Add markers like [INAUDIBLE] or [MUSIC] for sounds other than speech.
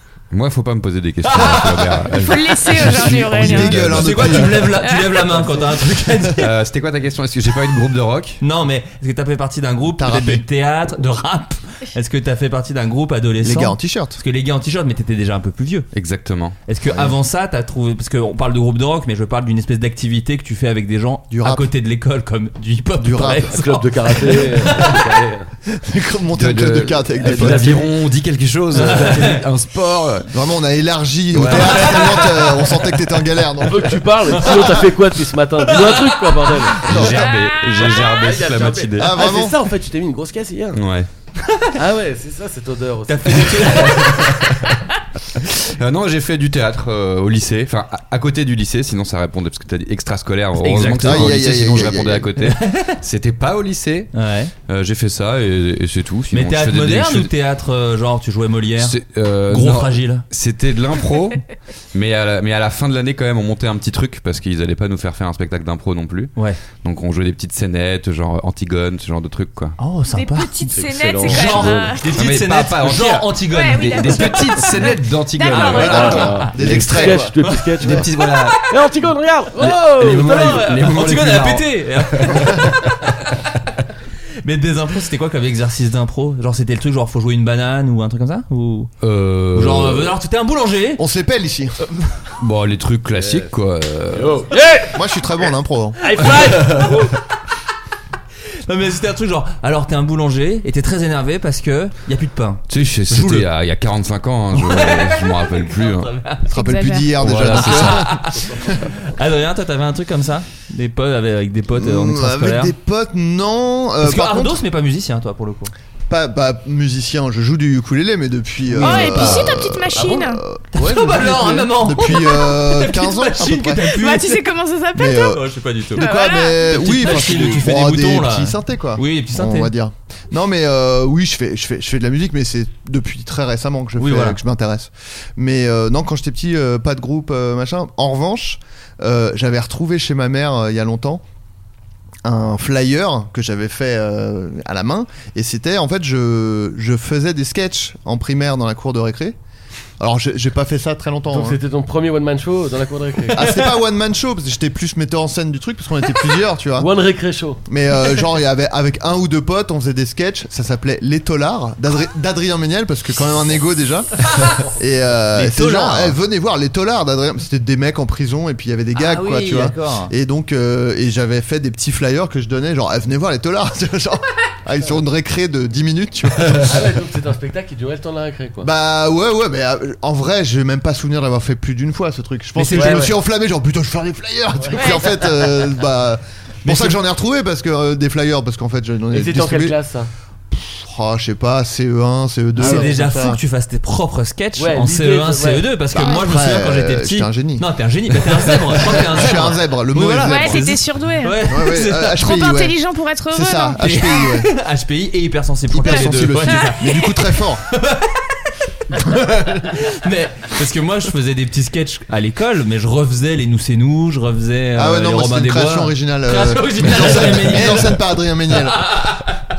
Moi, faut pas me poser des questions. bah, Robert. [LAUGHS] Faut le laisser aujourd'hui, Aurélien. dégueu. gueule, hein, C'est quoi, tu depuis. me, lèves la, tu lèves la main quand t'as un truc à dire. Euh, C'était quoi ta question Est-ce que j'ai pas eu de groupe de rock Non, mais est-ce que t'as fait partie d'un groupe T'as peut-être rappé. de théâtre, de rap Est-ce que t'as fait partie d'un groupe adolescent Les gars en t-shirt. [LAUGHS] Parce que les gars en t-shirt, mais t'étais déjà un peu plus vieux. Exactement. Est-ce que avant ça, t'as trouvé Parce qu'on parle de groupe de rock, mais je parle d'une espèce d'activité que tu fais avec des gens Du à rap. côté de l'école, comme du hip-hop, Du rap. par Un exemple. club de karaté. euh, C'est comme monter une club de cartes avec des de potes. l'aviron, on dit quelque chose, un sport. Vraiment, on a élargi au théâtre tellement t'as- on sentait que t'étais en galère. On Donc. veut que tu parles. Sinon, t'as fait quoi depuis ce matin Dis-nous un truc, quoi, bordel. J'ai Ah. gerbé, j'ai gerbé toute la matinée. Ah, Ah, c'est vraiment ça, en fait, tu t'es mis une grosse caisse hier. Ouais. Ah, ouais, c'est ça, cette odeur aussi. T'as fait des trucs- Euh, non, j'ai fait du théâtre euh, au lycée, enfin à, à côté du lycée, sinon ça répondait parce que t'as dit extrascolaire. Heureusement que Exactement. c'était pas au Aïe, aïe, lycée, aïe, sinon je aïe, aïe, répondais aïe. à côté. [LAUGHS] C'était pas au lycée. Ouais. Euh, j'ai fait ça et, et c'est tout. Sinon, mais je théâtre faisais des- moderne je ou faisais- théâtre euh, genre tu jouais Molière C'est, euh, Gros non, fragile. C'était de [LAUGHS] l'impro, mais, à la, mais à la fin de l'année, quand même, on montait un petit truc parce qu'ils allaient pas nous faire faire un spectacle d'impro non plus. Ouais. Donc on jouait des petites scénettes, genre Antigone, ce genre de trucs quoi. Oh, Des sympa. petites C'est scénettes, c'est Genre, quand même. euh, des Non, mais petites pas- scénettes, pas entière. genre Antigone. Ouais, oui, Des, des petites scénettes d'Antigone. D'accord, voilà. d'accord. Ah, Des des extraits, sketchs, des petits sketchs. Des petites, voilà. Eh, Antigone, regarde Oh les tout à moments l'heure, les- euh, les moments les Antigone plus elle a marrants. pété [LAUGHS] Mais des impros, c'était quoi comme exercice d'impro Genre c'était le truc genre faut jouer une banane ou un truc comme ça Ou Euh, genre euh, alors t'étais un boulanger On se les pèle ici. Bon, les trucs classiques quoi. Euh, Yo. [LAUGHS] Yeah Moi, je suis très bon en impro. hein. High five Non mais c'était un truc genre alors t'es un boulanger et t'es très énervé parce que y a plus de pain. Tu sais, je- Joue-le. c'était il y a il y a 45 ans, hein, [LAUGHS] je, je m'en rappelle plus. hein. Tu te rappelles plus d'hier J'exagère. déjà. Voilà, donc, c'est euh, ça. Adrien, toi t'avais un truc comme ça Des potes avec, avec des potes euh, en Mmh, extrascolaire Avec des potes, non. Euh, Parce que par Ardos contre, n'est pas musicien toi pour le coup. pas, pas musicien. Je joue du ukulélé, mais depuis. Oh, euh, et puis si ta ah petite machine euh, ouais, Oh, bah je joue alors, du ukulélé. maman. Depuis euh, [LAUGHS] 15 ans, à machine que peu près. t'as pu. Bah, tu sais comment ça s'appelle Mais euh, Oh, je sais pas du tout. de quoi voilà. mais Des petites oui parce machines que- où tu fais des oh, boutons, là. petits synthés quoi Ah. Oui, et puis ça on va dire non mais euh, oui je fais je fais je fais de la musique mais c'est depuis très récemment que je Oui, fais- voilà. que je m'intéresse mais euh, non quand j'étais petit euh, pas de groupe euh, machin en revanche euh, j'avais retrouvé chez ma mère euh, il y a longtemps un flyer que j'avais fait euh, à la main et c'était en fait je je faisais des sketchs en primaire dans la cour de récré alors j'ai j'ai pas fait ça très longtemps Donc hein. c'était ton premier one-man show dans la cour de récré. ah c'était pas one man show parce que j'étais plus metteur en scène du truc parce qu'on était plusieurs tu vois One récré show. mais [LAUGHS] euh, genre, il y avait avec un ou deux potes, on faisait des sketchs. Ça s'appelait Les Tolards d'Adri- d'Adrien Méniel parce que quand même un ego [LAUGHS] déjà. Et euh, Les c'est genre, Taulards. eh, venez voir Les Tolards d'Adrien. C'était des mecs en prison et puis il y avait des Ah Ah gags quoi, tu vois. Et donc, euh, et j'avais fait des petits flyers que je donnais, genre, eh, venez voir les Tolards, [LAUGHS] tu vois, genre, ah, sur une récré de 10 minutes, tu [LAUGHS] vois. Ah ouais, donc c'est un spectacle qui durait le temps de la récré quoi. Bah ouais, ouais, mais euh, en vrai, j'ai même pas souvenir d'avoir fait plus d'une fois ce truc. Je pense que c'est- je ouais, me ouais. suis enflammé, genre, putain, je vais faire des flyers, tu vois. Puis en fait, euh, [LAUGHS] bah. C'est pour ça que j'en ai retrouvé parce que euh, des flyers parce qu'en fait j'en ai Et c'était en quelle distribué. classe ça Oh, je sais pas, CE1, CE2. C'est un déjà truc comme fou ça. que tu fasses tes propres sketchs Ouais, en l'idée, CE1, c'est- ouais. CE2 parce que Bah, moi je me après, souviens quand j'étais euh, petit. j'étais un génie. Non, t'es un génie, mais t'es un zèbre. Je crois que t'es [LAUGHS] un Je suis un zèbre. zèbre, le Oui, mot voilà. est Ouais, zèbre. t'étais surdoué. Ouais, Ouais, ouais, c'est ça. euh, Trop HPI, ouais. intelligent pour être hein. heureux. C'est ça, non [LAUGHS] HPI, ouais. HPI et hypersensible. Je crois que Hyper les deux. sensible Ouais, Ah aussi. c'est ça. Mais du coup, très fort. Mais parce que moi je faisais des petits sketchs à l'école, mais je refaisais les nous c'est nous, je refaisais euh, Ah ouais, non, les moi, Robin c'est une des Bois. création originale. euh, [LAUGHS] Création originale, mise en scène- Adrien Méniel. mise en scène par Adrien [LAUGHS] Méniel.